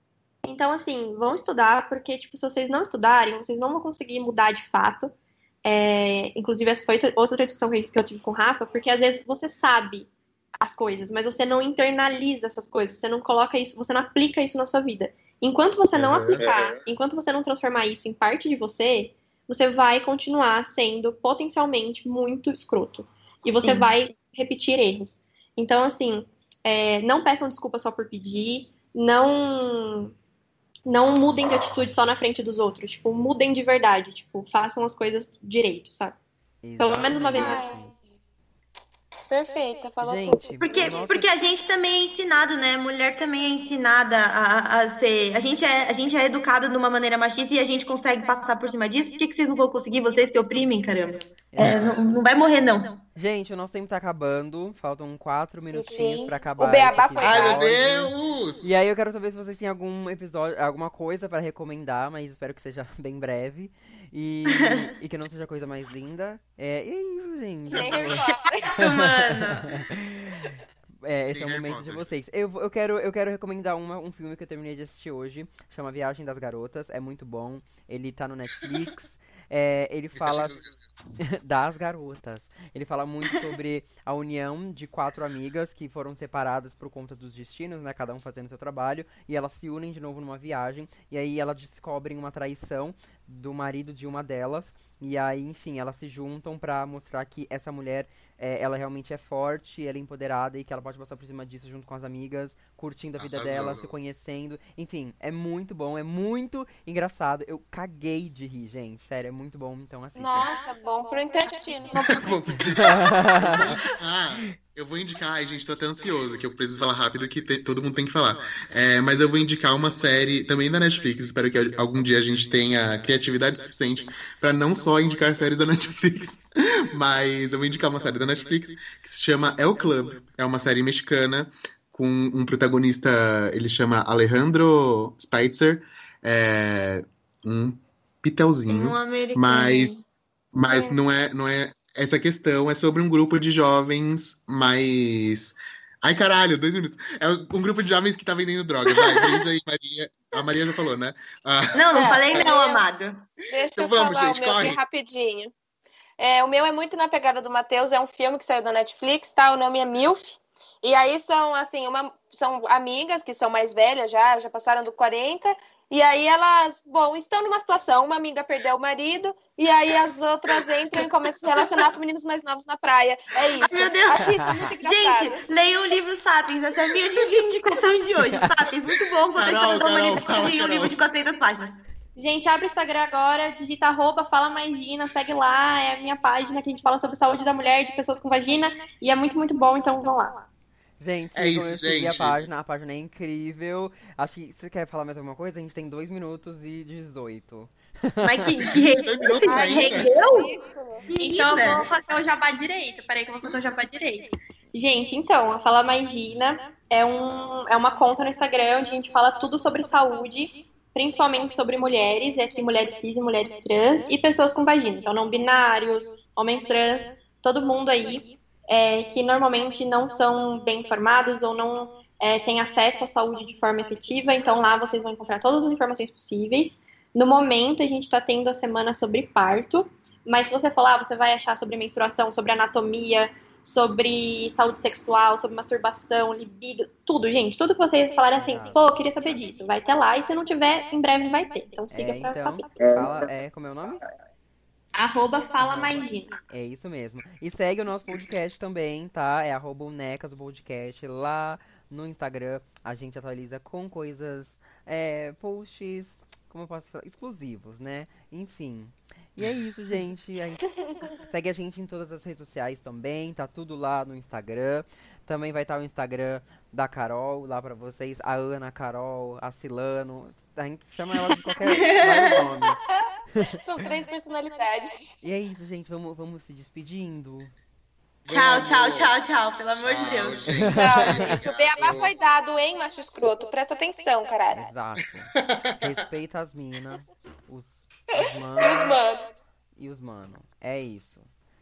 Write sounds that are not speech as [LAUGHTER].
Então, assim, vão estudar, porque, tipo, se vocês não estudarem, vocês não vão conseguir mudar de fato. É... Inclusive, essa foi outra discussão que eu tive com o Rafa, porque às vezes você sabe as coisas, mas você não internaliza essas coisas, você não coloca isso, você não aplica isso na sua vida. Enquanto você não aplicar, enquanto você não transformar isso em parte de você, você vai continuar sendo potencialmente muito escroto. E você Sim. vai repetir erros. Então, assim, é, não peçam desculpa só por pedir, não não mudem de atitude só na frente dos outros. Tipo, mudem de verdade. Tipo, façam as coisas direito, sabe? Exatamente. Pelo menos uma vez na Perfeita, falou Gente, tudo. Porque, nossa- porque a gente também é ensinado, né? Mulher também é ensinada a, a ser. A gente, é, a gente é educado de uma maneira machista e a gente consegue passar por cima disso. Por que, que vocês não vão conseguir? Vocês que oprimem, caramba. É, não, não vai morrer, não. Gente, o nosso tempo tá acabando. Faltam quatro minutinhos sim. pra acabar. O beabá foi Ai, meu. Deus! E aí eu quero saber se vocês têm algum episódio, alguma coisa pra recomendar, mas espero que seja bem breve. E, e que não seja coisa mais linda. É, e é isso, gente. Nem. [LAUGHS] Mano. É, esse é o momento de vocês. Eu, eu, quero, eu quero recomendar uma, um filme que eu terminei de assistir hoje. Chama Viagem das Garotas. É muito bom. Ele tá no Netflix. É, ele fala [LAUGHS] das garotas. Ele fala muito sobre a união de quatro amigas que foram separadas por conta dos destinos, né? Cada um fazendo seu trabalho. E elas se unem de novo numa viagem. E aí elas descobrem uma traição do marido de uma delas. E aí, enfim, elas se juntam pra mostrar que essa mulher, é, ela realmente é forte, ela é empoderada e que ela pode passar por cima disso junto com as amigas, curtindo a vida Arrasou. dela, se conhecendo. Enfim, é muito bom, é muito engraçado. Eu caguei de rir, gente. Sério, é muito bom. Então, assim. Nossa, bom pro intestino. [LAUGHS] [LAUGHS] Eu vou indicar, ai, gente, tô até ansioso, que eu preciso falar rápido, que te- todo mundo tem que falar. É, mas eu vou indicar uma série também da Netflix, espero que algum dia a gente tenha criatividade suficiente pra não só indicar séries da Netflix, [LAUGHS] mas eu vou indicar uma série da Netflix que se chama El Club. É uma série mexicana com um protagonista, ele chama Alejandro Spitzer, é, um pitelzinho. Um americano. Mas, mas É. não é, não é essa questão, é sobre um grupo de jovens mais. Ai, caralho, dois minutos. É um grupo de jovens que tá vendendo droga. Vai, [LAUGHS] diz aí, Maria. A Maria já falou, né? Ah, Não, não É, falei não, eu- amado. Deixa Então eu vamos, falar gente, o meu corre. aqui rapidinho. É, o meu é muito na pegada do Matheus, é um filme que saiu da Netflix, tá? O nome é MILF. E aí são, assim, uma, são amigas que são mais velhas já, já passaram do 40. E aí elas, bom, estão numa situação, uma amiga perdeu o marido, e aí as outras entram e começam a se relacionar com meninos mais novos na praia. É isso. Ai, meu Deus. Assista, muito engraçado. Gente, leiam o livro Sapiens. Essa é a minha indicação de hoje. [LAUGHS] Sapiens, muito bom. Quando a Carol, Carol, de um Carol. livro de 400 páginas. Gente, abre o Instagram agora, digita arroba, fala mais Gina, segue lá, é a minha página que a gente fala sobre saúde da mulher, de pessoas com vagina, e é muito, muito bom, então vão lá. Gente, É isso, eu segui a gente. página, a página é incrível. Acho que você quer falar mais alguma coisa? A gente tem 2 minutos e 18. Mas que, que [LAUGHS] Dois minutos ainda. rendeu? Então eu vou fazer o jabá direito. Peraí que eu vou fazer o jabá direito. Gente, então, a Fala Mais Gina é, um, é uma conta no Instagram onde a gente fala tudo sobre saúde, principalmente sobre mulheres, e aqui mulheres cis e mulheres trans, e pessoas com vagina. Então, não binários, homens trans, todo mundo aí é, que normalmente não são bem informados ou não é, têm acesso à saúde de forma efetiva. Então, lá vocês vão encontrar todas as informações possíveis. No momento, a gente está tendo a semana sobre parto, mas se você for lá, você vai achar sobre menstruação, sobre anatomia, sobre saúde sexual, sobre masturbação, libido, tudo, gente. Tudo que vocês falarem assim, pô, eu queria saber disso. Vai ter lá, e se não tiver, em breve vai ter. Então siga É, pra então, saber. fala, é, como é o nome? Arroba Fala Mais Gina. É isso mesmo. E segue o nosso podcast também, tá? É arroba o Necas, podcast, lá no Instagram. A gente atualiza com coisas, é, posts, como eu posso falar, exclusivos, né? Enfim. E é isso, gente. A gente- [LAUGHS] Segue a gente em todas as redes sociais também, tá tudo lá no Instagram. Também vai estar o Instagram da Carol lá pra vocês. A Ana, a Carol, a Silano. A gente chama ela de qualquer [LAUGHS] nomes. [LAUGHS] São três personalidades. E é isso, gente. Vamos, vamos se despedindo. Tchau, tchau, tchau, tchau. Pelo amor de Tchau, Deus. gente. Não, [LAUGHS] gente, o beabá foi dado, hein, macho escroto? Presta atenção, caralho. Exato. Respeita as minas, os, os manos mano, e os mano. É isso.